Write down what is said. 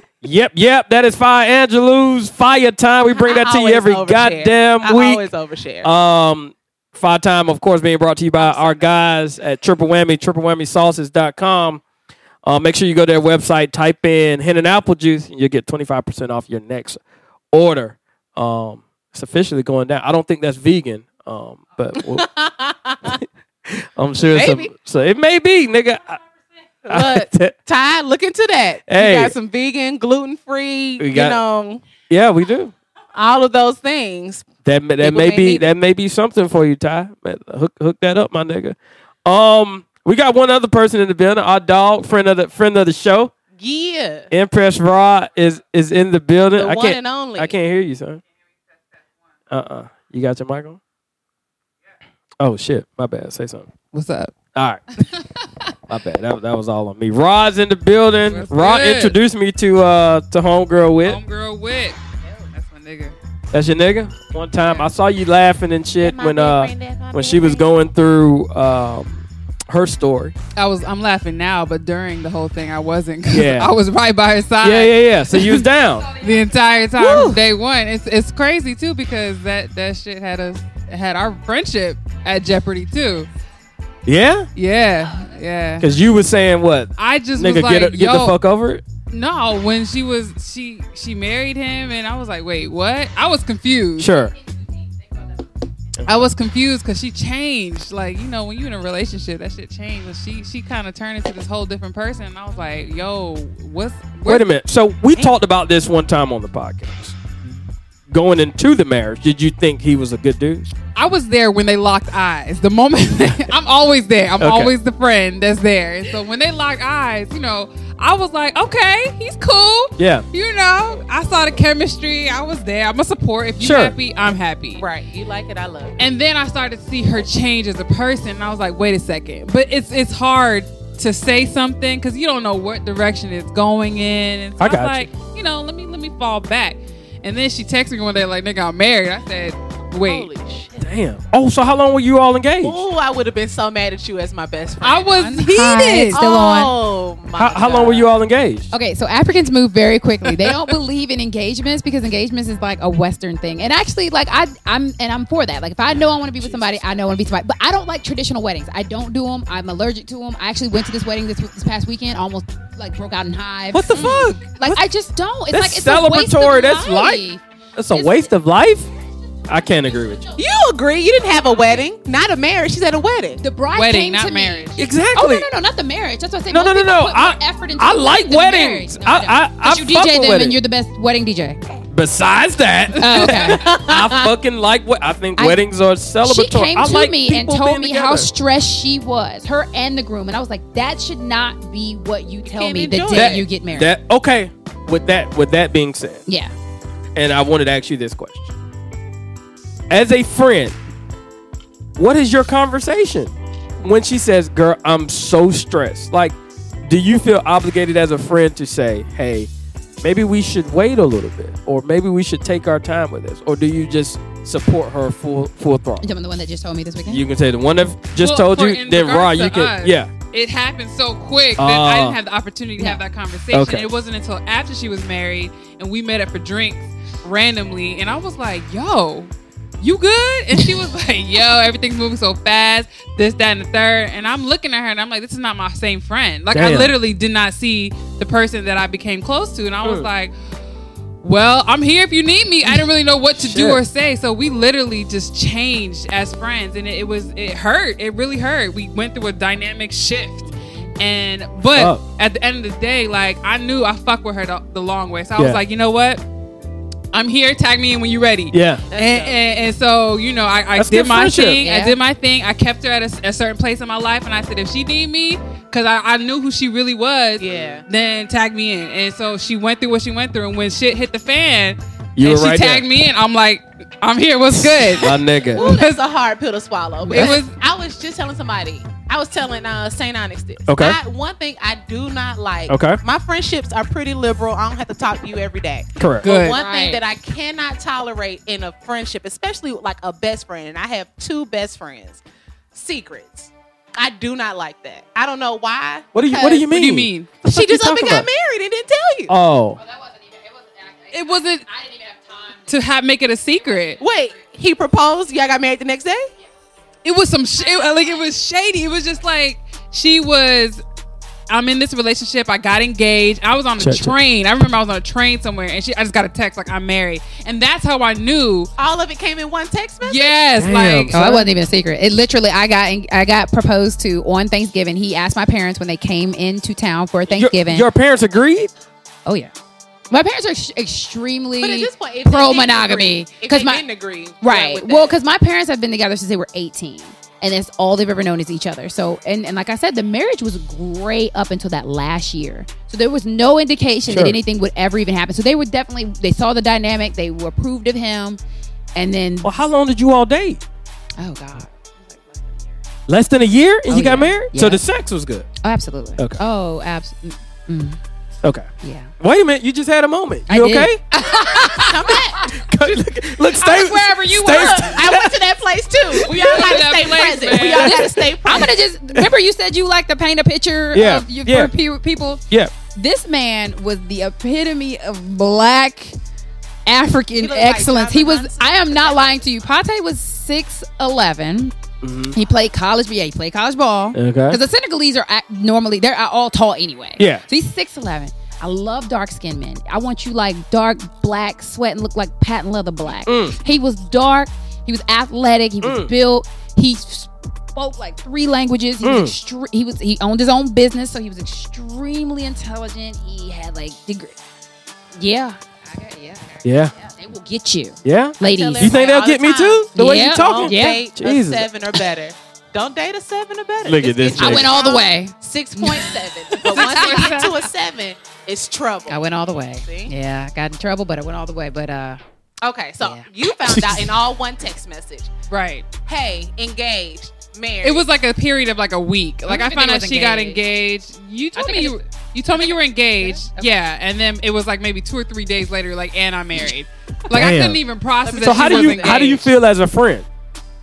yep, yep. That is Fire Angelou's fire time. We bring that I to you always every overshare. goddamn I always week. overshare. Um, fire time, of course, being brought to you by our guys at Triple Whammy, triplewhammysauces.com. Uh, make sure you go to their website, type in Hen and Apple Juice, and you'll get 25% off your next order. Um, it's officially going down. I don't think that's vegan, um, but we'll- I'm sure it's a- Maybe. so it may be, nigga. I- Look, Ty, look into that. Hey. You got some vegan, gluten free, We you got- know, yeah, we do. all of those things. That may- that People may may be need that may be something for you, Ty. Man, Hook hook that up, my nigga. Um, we got one other person in the building. Our dog friend of the friend of the show, Yeah. Impress Rod is is in the building. The I one can't, and only. I can't hear you, son. Uh uh You got your mic on? Oh shit, my bad. Say something. What's up? All right. My bad. That, that was all on me. Rod's in the building. What's Rod good? introduced me to uh to homegirl with. Homegirl Wit. That's my nigga. That's your nigga. One time I saw you laughing and shit when uh when she was going through um her story. I was I'm laughing now, but during the whole thing I wasn't. 'cause Yeah. I was right by his side. Yeah, yeah, yeah. So you was down. The entire time from day one. It's it's crazy too because that that shit had us had our friendship at jeopardy too. Yeah? Yeah, yeah. Cuz you was saying what? I just Nigga, was like, get, a- yo, get the fuck over it. no. When she was she she married him, and I was like, wait, what? I was confused. Sure. I was confused because she changed. Like you know, when you're in a relationship, that shit changed. But she she kind of turned into this whole different person. And I was like, yo, what's Wait a minute. So we talked about this one time on the podcast. Going into the marriage, did you think he was a good dude? I was there when they locked eyes. The moment I'm always there. I'm Okay. always the friend that's there. And so when they locked eyes, you know, I was like, okay, he's cool. Yeah. You know, I saw the chemistry. I was there. I'm a support. If you're Sure. happy, I'm happy. Right. You like it, I love it. And then I started to see her change as a person. And I was like, wait a second. But it's it's hard to say something because you don't know what direction it's going in. And so I I, was got like, you know, let me let me fall back. And then she texted me one day, like, nigga, I'm married. I said, wait. Holy shit. Damn. Oh, so how long were you all engaged? Ooh, I would have been so mad at you as my best friend. I was Hi, heated. still on. oh, my How, how long were God. you all engaged? Okay, so Africans move very quickly. They don't believe in engagements because engagements is like a Western thing. And actually, like I, I'm and I'm for that. Like if I know I want to be with somebody, I know I want to be somebody. But I don't like traditional weddings. I don't do them. I'm allergic to them. I actually went to this wedding this this past weekend, almost like broke out in hives. Mm. What the fuck? Like I just don't. It's That's like it's A waste celebratory. of That's life. That's a waste of life? I can't agree with you. Oh, You agree. You didn't have a wedding, not a marriage. She's at a wedding. The bride Wedding, came not to marriage. Me. Oh Exactly. no no no not the marriage. That's what I'm saying. No, Most no, no, people no. Put more I- effort into I the like wedding than the weddings. marriage. No, they I- don't. I- I 'Cause you fuck DJ with them and it. you're the best wedding DJ. Besides that, Oh, okay. I fucking like what I think I- weddings are celebratory. She came I to like me and people told being me how together. stressed she was, her and the groom, and I was like, "That should not be what you tell can't me the enjoy day it. you get married." that okay. With that, with that being said, yeah, and I wanted to ask you this question. As a friend, what is your conversation when she says, "Girl, I'm so stressed." Like, do you feel obligated as a friend to say, "Hey, maybe we should wait a little bit, or maybe we should take our time with this," or do you just support her full full you throttle? talking about the one that just told me this weekend. You can say the one that just Well, told for- you, in then regards Raw, to you can, us, yeah. It happened so quick that I Oh. didn't have the opportunity to have that conversation. Okay. It wasn't until after she was married and we met up for drinks randomly, and I was like, "Yo, you good?" And she was like, "Yo, everything's moving so fast. This, that, and the third. And I'm looking at her and I'm like, "This is not my same friend." Like I Damn. literally did not see the person that I became close to, and I was Mm. like. Well, I'm here if you need me. I didn't really know what to do Shit. or say, so we literally just changed as friends, and it, it was it hurt. It really hurt. We went through a dynamic shift, and but Fuck. at the end of the day, like I knew I fucked with her the, the long way, so I Yeah. was like, you know what? I'm here. Tag me in when you're ready. Yeah. And, and, and so you know, I, I That's did good my friendship. thing. I Yeah. did my thing. I kept her at a, s- a certain place in my life, and I said, if she need me, because I, I knew who she really was, Yeah. Then tag me in. And so she went through what she went through, and when shit hit the fan, You and were she right tagged there. me in. I'm like, I'm here. What's good? My nigga. Ooh, that's a hard pill to swallow. It was- I was just telling somebody. I was telling uh, Saint Onyx this. Okay. I, one thing I do not like. Okay. My friendships are pretty liberal. I don't have to talk to you every day. Correct. Good. But one thing Right. that I cannot tolerate in a friendship, especially like a best friend, and I have two best friends, secrets. I do not like that. I don't know why. What do you What do you mean? What do you mean? What the She fuck you just up and talking got about? married and didn't tell you. Oh, It wasn't. I didn't even have time to have make it a secret. Wait, he proposed. Y'all got married the next day. It was some sh- it- like it was shady. It was just like she was. I'm in this relationship. I got engaged. I was on a Check, check. train. I remember I was on a train somewhere, and she. I just got a text like I'm married, and that's how I knew. All of it came in one text message. Yes, Damn. like Oh, it wasn't even a secret. It literally, I got I got proposed to on Thanksgiving. He asked my parents when they came into town for your, Thanksgiving. your parents agreed. oh yeah, my parents are ex- extremely But at this point, if they pro didn't monogamy agree- if because they my didn't agree, you went right. with Well, that. because my parents have been together since they were eighteen, and that's all they've ever known is each other. So, and and like I said, the marriage was great up until that last year. So there was no indication Sure. that anything would ever even happen. So they were definitely they saw the dynamic, they were approved of him, and then Well, how long did you all date? oh god, Less than a year, and Oh, you got yeah. married. So Yeah. the sex was good. oh absolutely, Okay. oh mm. absolutely, Okay. yeah. Wait a minute, you just had a moment. I You did. okay? look, look, stay wherever you stay- were. I went to that place too. We all went gotta to that stay place, present. man. We all gotta stay I'm present. gonna just remember you said you like to paint a picture Yeah, of you, yeah. for pe- people. Yeah. This man was the epitome of black African looked like excellence. Jonathan he was. Johnson. I am not lying to you. Pate was six Mm-hmm. Mm-hmm. He played college. Yeah, he played college ball. Okay. Because the Senegalese are act- normally they're all tall anyway. Yeah. So he's six eleven. I love dark skinned men. I want you like dark black, sweating, look like patent leather black. Mm. He was dark. He was athletic. He was built. He spoke like three languages. He was Mm. Mm. extre- he was he owned his own business, so he was extremely intelligent. He had like degree. Yeah. I got- yeah, I got- Yeah. yeah, They will get you, Yeah. ladies. You think they'll All the get me time. too? The way you Yeah. talking? Yeah. Date Jesus. a seven or better. Don't date a seven or better. Look at Just this get chick. I you went all the down way. 6.7. But once you get to a seven, it's trouble. I went all the way. See? Yeah, I got in trouble, but I went all the way. But uh, Okay, so Yeah. you found out in all one text message. right. Hey, engaged, married. It was like a period of like a week. Like I even think found out it was she got engaged. engaged. You told think me I you you told me you were engaged. Yeah, and then it was like maybe two or three days later. Like and I married. Like I Damn. couldn't even process. So that how she do was you how do you engaged. feel as a friend?